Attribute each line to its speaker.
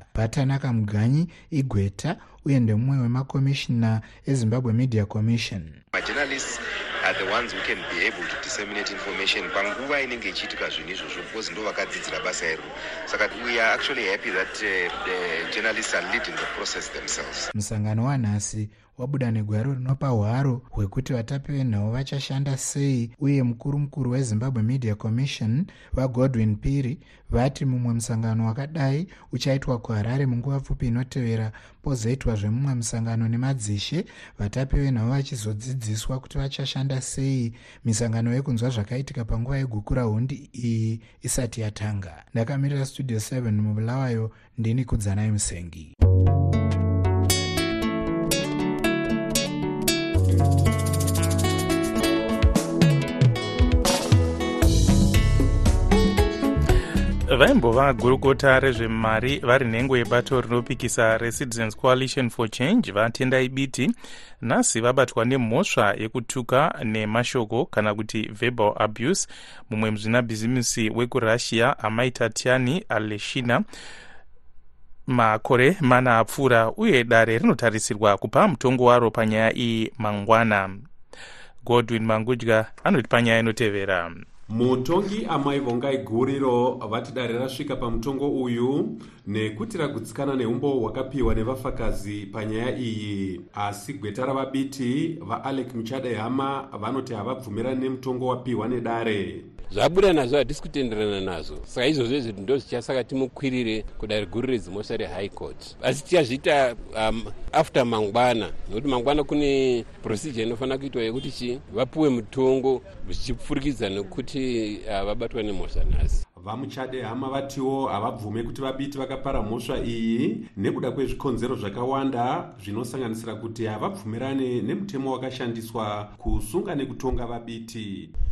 Speaker 1: batanaka muganyi igweta uye ndemumwe wemakomishina ezimbabwe media commission.
Speaker 2: Majournalists are the ones who can be able to disseminate information panguva inenge ichiitika zvinhu izvozvo because ndo vakadzidzira basa iroro. Saka we are actually happy that uh, the journalists are leading the process themselves.
Speaker 1: Musangano wanhasi wabuda negwaro rinopa hwaro hwekuti vatapi venhau vachashanda sei uye mukuru mukuru wezimbabwe media commission vagodwin piri vati mumwe musangano wakadai uchaitwa kuharare munguva pfupi inotevera pozoitwa zvemumwe musangano nemadzishe vatapi venhau vachizodzidziswa kuti vachashanda sei. Misangano yekunzwa zvakaitika panguva yegukura hundi iyi isati yatanga. Ndakamirira studio 7 mubulawayo ndini kudzanai musengi
Speaker 3: vaimbova gurukota rezvemari vari nhengo yebato rinopikisa recitizens coalition for change vatendai biti nhasi vabatwa nemhosva yekutuka nemashoko kana kuti verbal abuse. Mumwe muzvinabhizimisi wekurussia amai tatiani aleshina makore mana apfuura uye dare rinotarisirwa kupa mutongo waro panyaya iyi mangwana. Godwin mangudya anoti panyaya inotevera.
Speaker 4: Mutongi amai vongai guriro vati dare rasvika pamutongo uyu nekuti ragutsikana neumbo hwakapiwa nevafakazi panyaya iyi. Asi gweta ravabiti vaalec muchade hama vanoti havabvumirani nemutongo wapiwa nedare
Speaker 5: zvabuda nazvo hatisi kutenderana nazvo. Saka izvozvo izvi ndo zvichasaka timukwirire kudare guru redzimosva rehigh court. Asi tichazviita um, after mangwana nekuti mangwana kune procedure inofanira kuitwa yekuti chi vapiwe mutongo zvichipfurikidza nekuti uh, vabatwa nemhosva nhasi.
Speaker 4: Vamuchade hama vatiwo havabvume kuti vabiti vakapara mhosva iyi. Nekuda kwezvikonzero zvakawanda zvinosanganisira kuti havabvumirane nemutemo wakashandiswa kusunga nekutonga vabiti